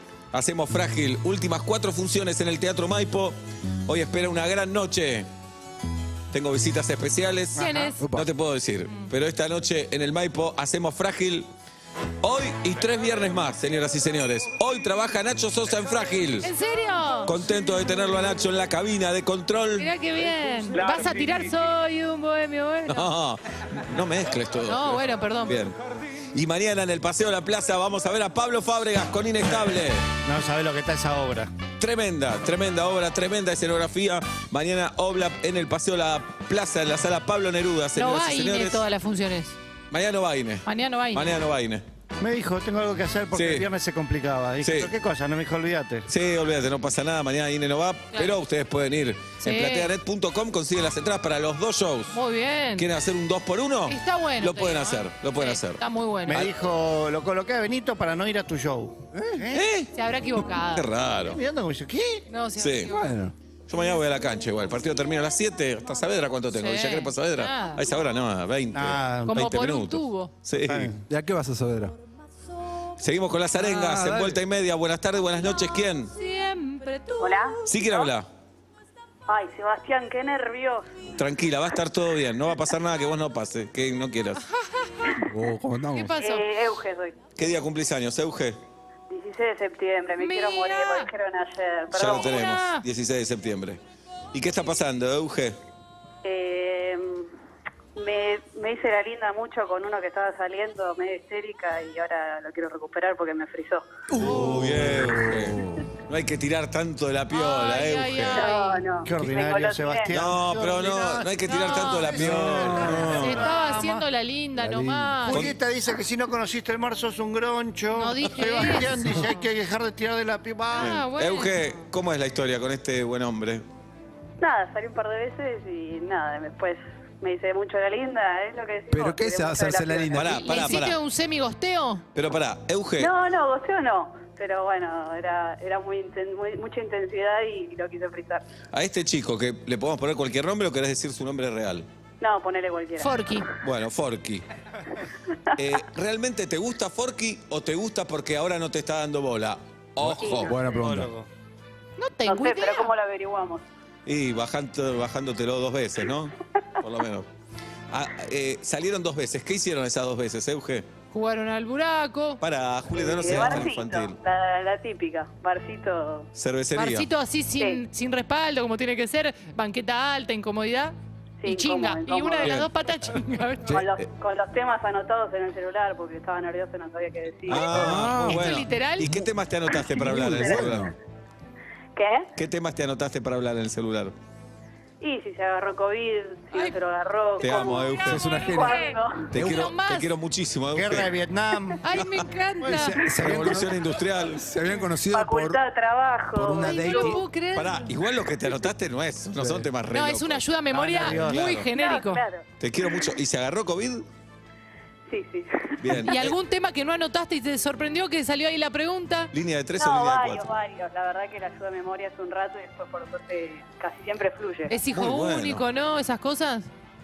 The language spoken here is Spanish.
Hacemos frágil. Últimas cuatro funciones en el Teatro Maipo. Hoy espera una gran noche. Tengo visitas especiales. ¿Quiénes? Upa. No te puedo decir. Mm. Pero esta noche en el Maipo hacemos frágil. Hoy y tres viernes más, señoras y señores. Hoy trabaja Nacho Sosa en Frágil. ¿En serio? Contento de tenerlo a Nacho en la cabina de control. Mirá qué bien. ¿Vas a tirar soy un bohemio? eh? No. No, no mezcles todo. No, bueno, perdón. Bien. Y mañana en el Paseo de la Plaza vamos a ver a Pablo Fábregas con Inestable. No sabes lo que está esa obra. Tremenda, tremenda obra, tremenda escenografía. Mañana Oblap en el Paseo de la Plaza, en la sala Pablo Neruda, No señoras va y Ine señores. todas las funciones. Mañana no va Ine. Mañana va Ine. Mañana no va Ine. Me dijo, tengo algo que hacer porque Sí. el viernes se complicaba. Dije, Sí. "¿Pero ¿qué cosa? No me dijo, olvídate. Sí, olvídate, no pasa nada, mañana Ine no va, pero ustedes pueden ir. Sí. En plateanet.com consiguen las entradas para los dos shows. Muy bien. ¿Quieren hacer un 2 por 1 Está bueno. Lo te pueden digo, hacer, ¿eh? lo pueden Sí, hacer. Está muy bueno. Me dijo, lo coloqué a Benito para no ir a tu show. ¿Eh? ¿Eh? Se habrá Qué equivocado. raro. Mirando como yo, ¿qué? No, se Sí. habrá equivocado. Bueno. Yo mañana voy a la cancha igual. El partido termina a las 7. ¿Hasta Saavedra cuánto tengo? Sí. ¿Villa Crespo Saavedra? Ah. A esa hora no, a 20. Ah, Como 20 por un minutos. tubo. Sí. ¿De a qué vas a saber? Seguimos con las arengas Ah, en dale. vuelta y media. Buenas tardes, buenas noches. ¿Quién? Siempre tú. Hola. Sí, quiere hablar. Ay, Sebastián, qué nervios. Tranquila, va a estar todo bien. No va a pasar nada que vos no pase, que no quieras. Oh, ¿cómo ¿Qué andamos? pasó? Eh, Euge soy. ¿Qué día cumplís años, Euge? 16 de septiembre, me Mira. quiero morir, me dijeron ayer. Ya lo Perdón. tenemos, Hola. 16 de septiembre. ¿Y qué está pasando, Euge? Eh, me, me hice la linda mucho con uno que estaba saliendo Oh. medio histérica y ahora lo quiero recuperar porque me frizó. Uy, Euge. No hay que tirar tanto de la piola, Ay, eh, ay, Euge. ay. No, no. Qué ordinario, Me coló Sebastián. No, pero no, no hay que tirar No, tanto de la sí, Se piola. estaba haciendo la linda La nomás. Julieta dice que si no conociste el marzo es un groncho. No dije Sebastián eso. dice hay que dejar de tirar de la pipa. Ah, no. bueno. Euge, ¿cómo es la historia con este buen hombre? Nada, salí un par de veces y nada, después me hice mucho la linda, es lo que decimos, ¿Pero qué me es hice mucho hacerse de la linda? Pará, ¿Le pará, hiciste pará. un semigosteo? Pero pará, Euge, No, no, gosteo no, pero bueno, era era muy, inten- muy- mucha intensidad y lo quise fritar. a este chico que le podemos poner cualquier nombre o querés decir su nombre real. No, ponele cualquiera. Forky. Bueno, Forky. Eh, ¿Realmente te gusta Forky o te gusta porque ahora no te está dando bola? Ojo. Buena pregunta. No no tengo sé, idea. pero ¿cómo lo averiguamos? Y bajando, bajándotelo dos veces, ¿no? Por lo menos. Ah, eh, salieron dos veces. ¿Qué hicieron esas dos veces, Euge? Jugaron al buraco. Para, Julieta, no Eh, seas tan barcito, infantil. la, la típica, barcito. Cervecería. Barcito así sin, sin respaldo, como tiene que ser. Banqueta alta, incomodidad. Sí, y chinga. incómodo, Y una incómodo. de las dos patas chinga. Con Eh, los, con los temas anotados en el celular porque estaba nervioso y no sabía qué decir. Ah, muy ¿Esto bueno. literal? ¿Y qué temas te anotaste para hablar en el celular? ¿Qué? ¿Qué temas te anotaste para hablar en el celular? Y si se agarró COVID, si no se lo agarró. Te amo, Euge. Es una genia. ¿Cuándo? Te Uno quiero, más. te quiero muchísimo, Guerra de Euge. Vietnam. Ay, me encanta. Se habían, Revolución conocido, industrial. se habían conocido por... Facultad, trabajo. por una Ay, date. no puedo creer. Pará, igual lo que te anotaste no es, no son temas re no, es locos. una ayuda a memoria Ah, nervioso. muy Claro. genérico. No, claro. Te quiero mucho. ¿Y se agarró COVID? Sí, sí. Bien. ¿Y algún tema que no anotaste y te sorprendió que salió ahí la pregunta? ¿Línea de tres o No, línea de varios, cuatro? varios. La verdad que la ayuda a memoria es un rato y después por suerte casi siempre fluye. ¿Es hijo Muy bueno. único, no? ¿Esas cosas?